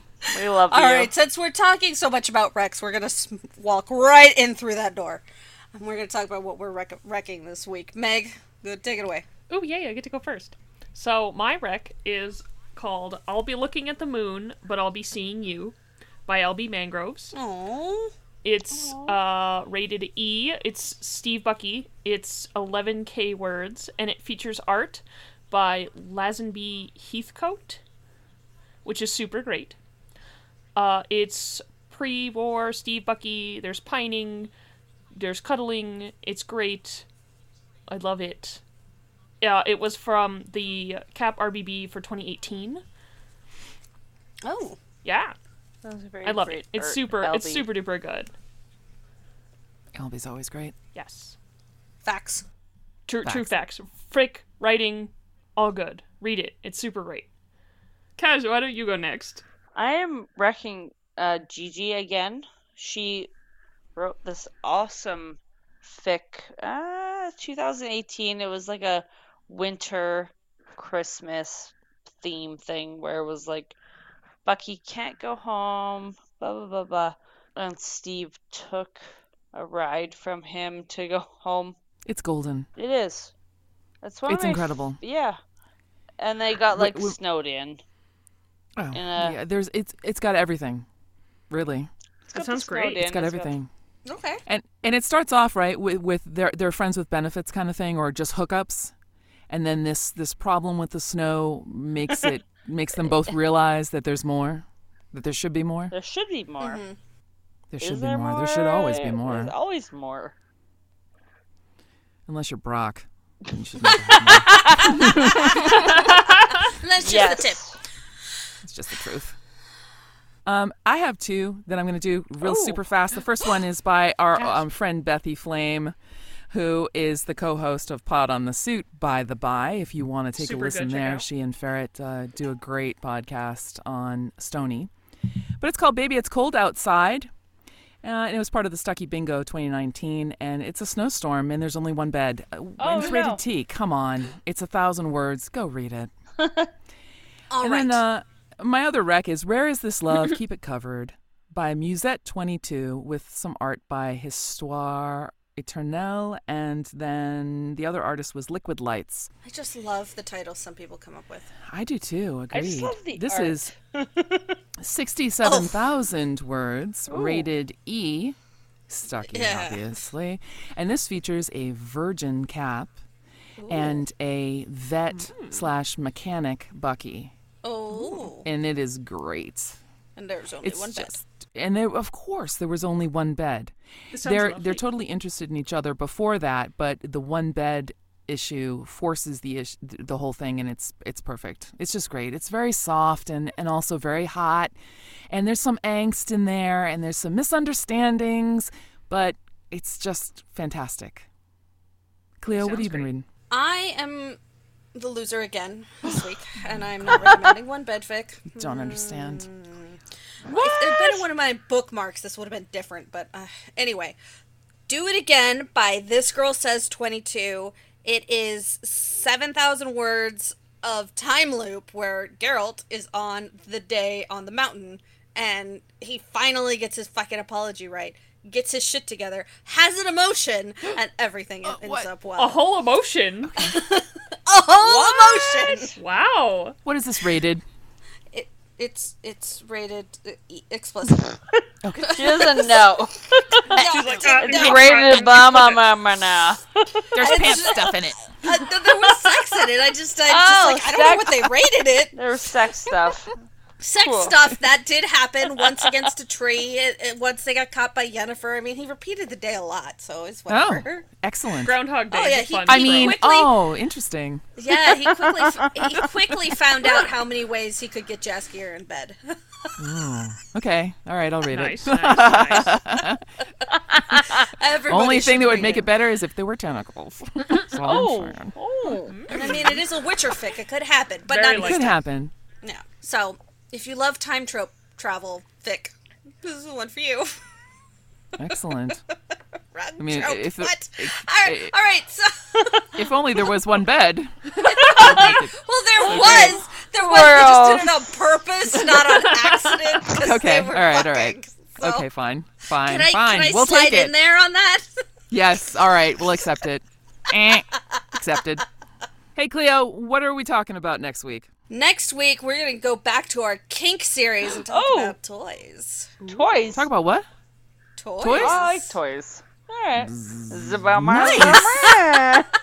love All you. right, since we're talking so much about Rex, we're going to walk right in through that door. And we're going to talk about what we're wreck- wrecking this week. Meg, go- take it away. Oh yay! I get to go first. So my rec is called "I'll be looking at the moon, but I'll be seeing you," by LB Mangroves. Oh, It's uh, rated E. It's Steve Bucky. It's 11k words, and it features art by Lazenby Heathcote, which is super great. Uh, it's pre-war Steve Bucky. There's pining. There's cuddling. It's great. I love it. Yeah, it was from the Cap RBB for 2018. Oh. Yeah, I love it. It's Art, super. It's LB. super duper good. Elby's always great. Yes. Facts. True, true facts. Frick, writing, all good. Read it. It's super great. Kaz, why don't you go next? I am wrecking uh, Gigi again. She wrote this awesome fic. Uh, 2018. It was like a winter Christmas theme thing where it was like Bucky can't go home, blah blah blah blah, and Steve took a ride from him to go home. It's golden. It is. That's one of It's my f- incredible. yeah. And they got Wait, like wait. snowed in. Oh, Yeah. yeah. There's it's it's got everything, really. It's That got the sounds great. snowed It's It's in, got everything. Okay. And and it starts off right with with their their friends with benefits kind of thing, or just hookups, and then this this problem with the snow makes it makes them both realize that there's more, that there should be more. There should be more. There Is should be there more. There should always be There's more, always more. unless you're Brock. then you should never have more. And that's just yes. the tip. It's just the truth. Um, I have two that I'm going to do real Oh. super fast. The first one is by our um, friend Bethy Flame, who is the co-host of Pod on the Suit. By the by, if you want to take Super a good, listen check there, out. she and Ferret uh, do a great podcast on Stony. But it's called "Baby, It's Cold Outside." Uh, and it was part of the Stucky Bingo 2019, and it's a snowstorm, and there's only one bed. Uh, and it's no. rated T. Come on, it's a thousand words. Go read it. All And uh, right. then uh, my other rec is Where is this love? Keep it covered. by Musette22 with some art by Histoire Eternelle, and then the other artist was Liquid Lights. I just love the titles some people come up with. I do too. Agreed. I just love the this art. is 67,000 words, rated E, Stucky, Yeah. obviously. And this features a virgin cap and a vet Mm-hmm. slash mechanic Bucky. Oh, And it is great. and there's only It's one bed. just, and there, of course, there was only one bed. This sounds They're lovely. they're totally interested in each other before that, but the one bed issue forces the ish, th- the whole thing, and it's it's perfect. It's just great. It's very soft and and also very hot, and there's some angst in there, and there's some misunderstandings, but it's just fantastic. Cleo, what have Sounds you been great. reading? I am the loser again this week, and I'm not recommending one bedfic. Don't understand. If there had been one of my bookmarks, this would have been different. But uh, anyway, Do It Again by This Girl Says 22. It is 7,000 words of time loop where Geralt is on the day on the mountain and he finally gets his fucking apology right, gets his shit together, has an emotion, and everything ends up well. a whole emotion. A whole emotion! Wow. What is this rated? It, it's it's rated uh, e- explicit. She doesn't know. No, "Uh, no. no." Rated mama mama now. There's It's- pants stuff in it. Uh, th- there was sex in it. I just, I Oh, just like, I don't know sex. what they rated it. There was sex stuff. Sex Cool. stuff that did happen once against a tree. It, it- once they got caught by Yennefer. I mean, he repeated the day a lot, so it's Oh, whatever. excellent. Groundhog Day. Oh, yeah, is a he- fun I he show. mean, quickly- oh, interesting. Yeah, he quickly f- he quickly found out how many ways he could get Jaskier in bed. Okay, all right, I'll rate it. nice, nice, nice. Everybody Only thing should that would read make it better is if there were tentacles. That's all Oh, I'm saying. oh. I mean, it is a Witcher fic. It could happen, but Very not likely. could Like- happen. no. So, if you love time trope travel fic, this is the one for you. Excellent. Wrong I mean, trope. if it- what? it- all, right, it- all right, so. If only there was one bed. I'd make it- Well, there was. There was. They just did it on purpose, not on accident. 'cause Okay, They were all right, all fucking. right. So, okay, fine, fine, Can I, fine. can I we'll slide take it. in there on that? Yes, all right, we'll accept it. Eh, Accepted. Hey, Cleo, what are we talking about next week? Next week, we're going to go back to our kink series and talk Oh. about toys. Toys. Talk about what? Toys? Toys? I like toys. All right. Nice.